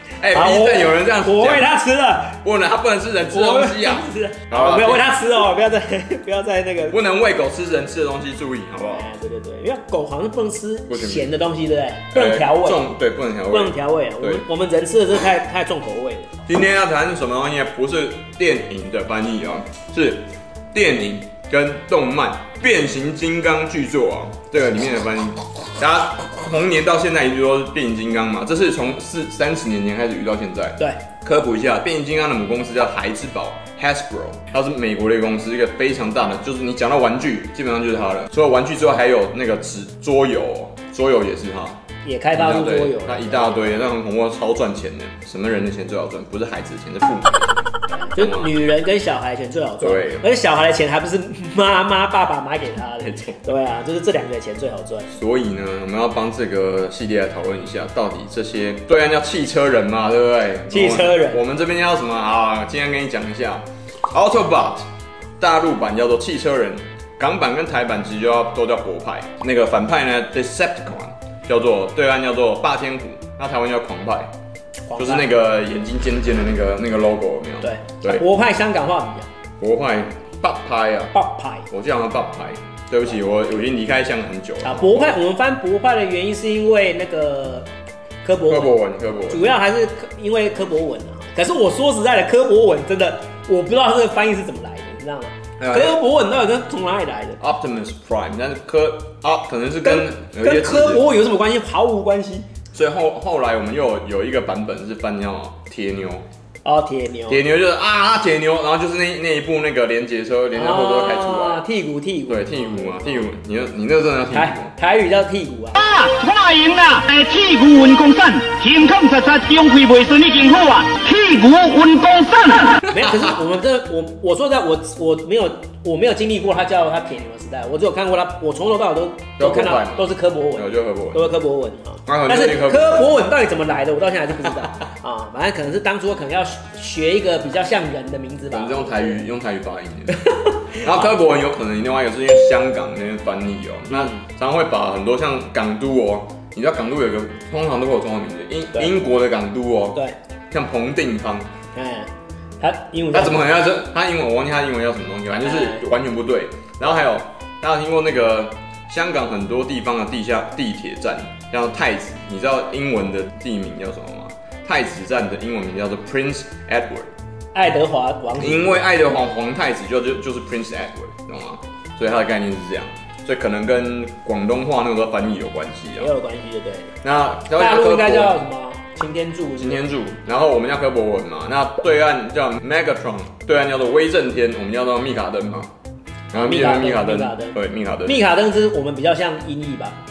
哎、好欸，我对，有人这样我讲，喂他吃了，不能，他不能吃人吃的我东喂西啊，他吃了，好了我没有喂他吃哦，不要再 不要再那个。不能喂狗吃人吃的东西，注意好不好？哎，对对对，因为狗好像不能吃为什么咸的东西，对不对？不能调哎味，重对，不能调不能味。调味啊。我对们我们人吃的是太太重口味了。今天要谈什么东西？不是电影的翻译哦，是电影跟动漫《变形金刚》剧作哦，这个里面的翻译。大家童年到现在一直说是变形金刚嘛，这是从四三十年前开始遇到现在。对，科普一下，变形金刚的母公司叫孩之宝 （Hasbro），它是美国的一个公司，一个非常大的，就是你讲到玩具，基本上就是它了。除了玩具之外，还有那个纸桌游哦，桌游也是它。也开发出桌游了，那一大堆，那很恐怖，超赚钱的。什么人的钱最好赚？不是孩子的钱，是 父母的钱。就女人跟小孩钱最好赚对，而且小孩的钱还不是妈妈爸爸买给他 的没错，对啊，就是这两个的钱最好赚。所以呢，我们要帮这个系列来讨论一下，到底这些对岸叫汽车人嘛，对不对？汽车人我们这边叫什么啊？今天跟你讲一下，Autobot，大陆版叫做汽车人，港版跟台版其实就要都叫博派。那个反派呢，Decepticon，叫做对岸叫做霸天虎，那台湾叫狂派，广就是大那个眼睛尖尖的那个那个 logo 有没有？对对国派香港话比较博派霸派啊。爆派我叫他爆牌，对不起，我我已经离开香港很久了。啊，博派我们翻博派的原因是因为那个科博柯文，博文，柯博文，主要还是科因为科博文啊。可是我说实在的，科博文真的我不知道这个翻译是怎么来的，你知道吗？哎科博文到底是从哪里来的？ Optimus Prime，但是科啊，可能是跟跟有一些跟字科博文有什么关系？毫无关系。所以后后来我们又有有一个版本是翻叫铁牛，哦，铁牛，铁牛就是啊铁牛，然后就是那那一部那个连接车连接后都开出啊来，剔骨剔骨，对替补嘛替补，你那你那真的替补台。台语叫剔骨 啊。啊，我赢啦！诶，铁牛运功散，勤勤实实，中会袂顺你真好啊！铁牛运功散。没有，可是我们这我我说实在，我我没有我没有经历过他叫他铁牛的时代，我只有看过他，我从头到尾都都都看国外到嘛都是柯博我文，就柯博文，都是柯博文啊。啊但就是是柯博文柯博文到底怎么来的，我到现在还是不知道 啊。反正可能是当初我可能要学一个比较像人的名字可吧能是。用台语用台语发音的。 然后柯博文有可能另外一个是因为香港那边翻译哦，那嗯常常会把很多像港都哦，你知道港都有一个通常都会有中文名字，对英英国的港都哦，对，像彭定康，哎，他英文他怎么可能要这？他英文我忘记他英文叫什么东西，反正哎就是完全不对。然后还有大家听过那个香港很多地方的地下地铁站，像太子，你知道英文的地名叫什么吗？太子站的英文名叫做 Prince Edward。爱德华王子因为爱德华皇太子就就就是 Prince Edward，懂吗？所以它的概念是这样，所以可能跟广东话那个翻译有关系也啊。有关系，对不对？那大陆应该柯博叫文什么？擎天柱是擎不是，天柱，然后我们叫柯博文嘛，那对岸叫 Megatron，对岸叫做威震天，我们叫做密卡登嘛。然后密卡密密卡卡登登密卡，登对密卡登，密卡登是我们比较像音译吧，